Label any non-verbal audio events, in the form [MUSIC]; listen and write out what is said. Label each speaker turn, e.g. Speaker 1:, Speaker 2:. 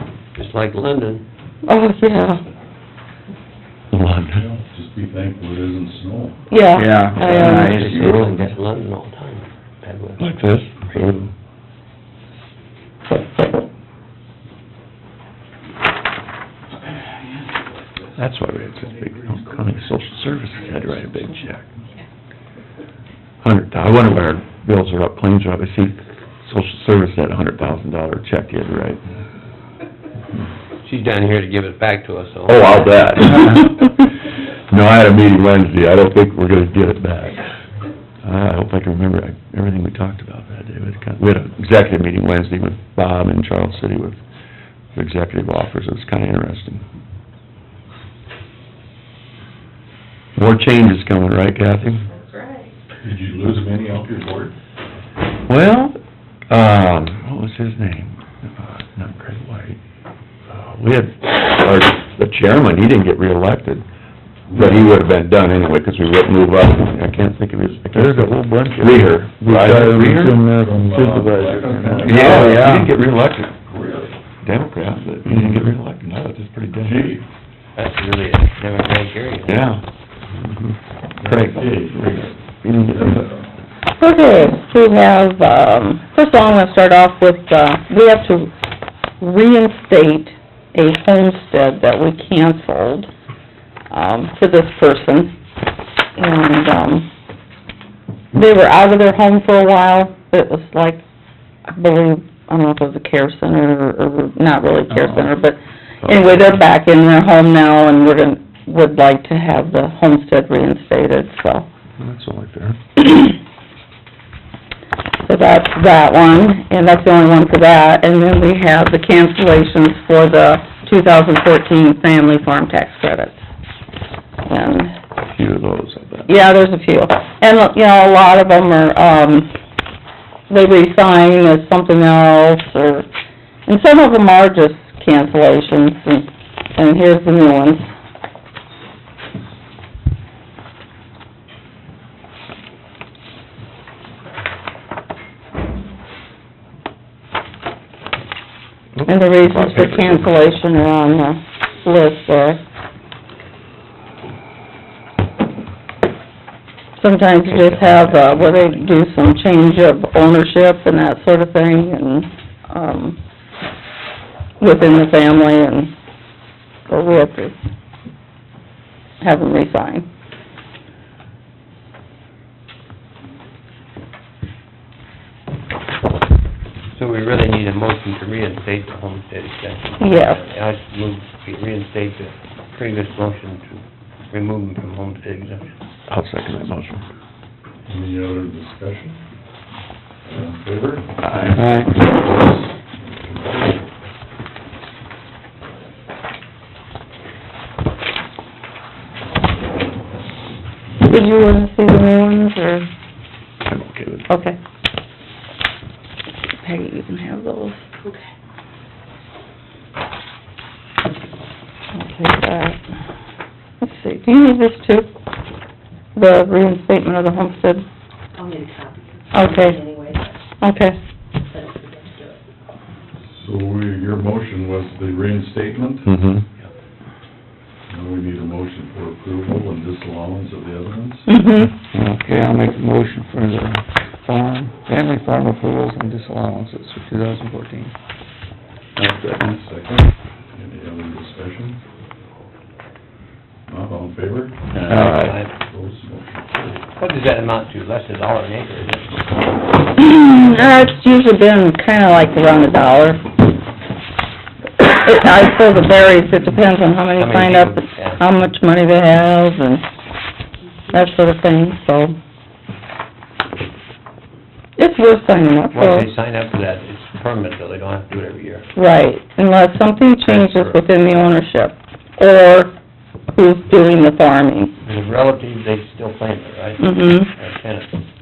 Speaker 1: Just like London.
Speaker 2: Oh, yeah,
Speaker 3: London.
Speaker 4: Yeah, Just be thankful it isn't snow.
Speaker 2: yeah.
Speaker 3: Yeah,
Speaker 2: I, uh,
Speaker 3: nice.
Speaker 1: It's like that in London all the time. Bad weather.
Speaker 3: Like this? Or- That's why we had such big, Humboldt county social services had to write a big check. Hundred thou, I wonder what our bills are up, claims are up, I see social service had a hundred thousand dollar check you had to write.
Speaker 1: She's down here to give it back to us, so.
Speaker 3: Oh, I'll bet. [LAUGHS] No, I had a meeting Wednesday, I don't think we're gonna get it back. I hope I can remember everything we talked about that day, It was kind, we had an executive meeting Wednesday with Bob in Charles City with the executive officers, it was kinda interesting. More changes coming, right Kathy?
Speaker 5: That's right.
Speaker 4: Did you lose many off your board?
Speaker 3: Well, um, what was his name? Uh, Not Craig White. Uh, We had, our, the chairman, he didn't get reelected, but he would've been done anyway, 'cause we wouldn't move up. I can't think of his, I can't.
Speaker 6: There's a whole bunch of...
Speaker 3: Reher. Ryder Reher?
Speaker 6: Supervisor.
Speaker 3: Yeah, yeah. He didn't get reelected,
Speaker 4: Really?
Speaker 3: Democrat, but he didn't get reelected, no, it's just pretty [LAUGHS]
Speaker 4: Gee.
Speaker 3: dumb.
Speaker 1: That's really a democratic area.
Speaker 3: Yeah. Craig. Reher. He didn't get reelected.
Speaker 2: Okay, we have, um, first of all, I'm gonna start off with, uh, we have to reinstate a homestead that we canceled, um, to this person. And, um, they were out of their home for a while, it was like, I believe, I don't know if it was a care center or, or not really a care center, but anyway, they're back in their home now and we're gonna, would like to have the homestead reinstated, so. [CLEARS THROAT]
Speaker 3: That's only fair.
Speaker 2: So that's that one, and that's the only one for that. And then we have the cancellations for the 2014 family farm tax credits. And
Speaker 3: A few of those, I bet.
Speaker 2: yeah, there's a few. And, you know, a lot of them are, um, they resign as something else, or, and some of them are just cancellations, and, and here's the new ones. And the reasons for cancellation are on the list there. Sometimes you just have, uh, where they do some change of ownership and that sort of thing, and, um, within the family, and so we have to have them resign.
Speaker 1: So we really need a motion to reinstate the homestead exemption.
Speaker 2: Yes.
Speaker 1: I move to reinstate the previous motion to remove them from homestead exemption.
Speaker 3: I'll second that motion.
Speaker 4: Any other discussion? All in favor?
Speaker 3: Aye.
Speaker 2: Did you wanna see the new ones, or,
Speaker 3: I'm okay with it.
Speaker 2: okay. Peggy, you can have those.
Speaker 5: Okay.
Speaker 2: I'll take that. Let's see, do you need this too? The reinstatement of the homestead?
Speaker 5: I'll need a copy.
Speaker 2: Okay.
Speaker 5: Anyway,
Speaker 2: Okay.
Speaker 5: but if we get to do it.
Speaker 4: So we, your motion was the reinstatement,
Speaker 3: Mm-hmm.
Speaker 4: now we need a motion for approval and disallowance of the evidence.
Speaker 2: Mm-hmm.
Speaker 6: Okay, I'll make a motion for the farm, family farm approvals and disallowances for two thousand fourteen.
Speaker 4: Second, any other discussion? Not all in favor?
Speaker 3: Aye.
Speaker 4: Opposed, motion carried.
Speaker 1: What does that amount to? Less than a dollar an acre, isn't it?
Speaker 2: [CLEARS THROAT] Uh, it's usually been kinda like around a dollar. It, I suppose it varies, it depends on how many
Speaker 1: How many
Speaker 2: sign up,
Speaker 1: people, yeah.
Speaker 2: how much money they have, and that sort of thing, so. It's worth signing up for,
Speaker 1: Once they sign up for that, it's permanent, though, they don't have to do it every year.
Speaker 2: right, unless something changes
Speaker 1: Transfer.
Speaker 2: within the ownership, or who's doing the farming.
Speaker 1: The relatives, they still claim it, right?
Speaker 2: hmm
Speaker 1: Or tenants.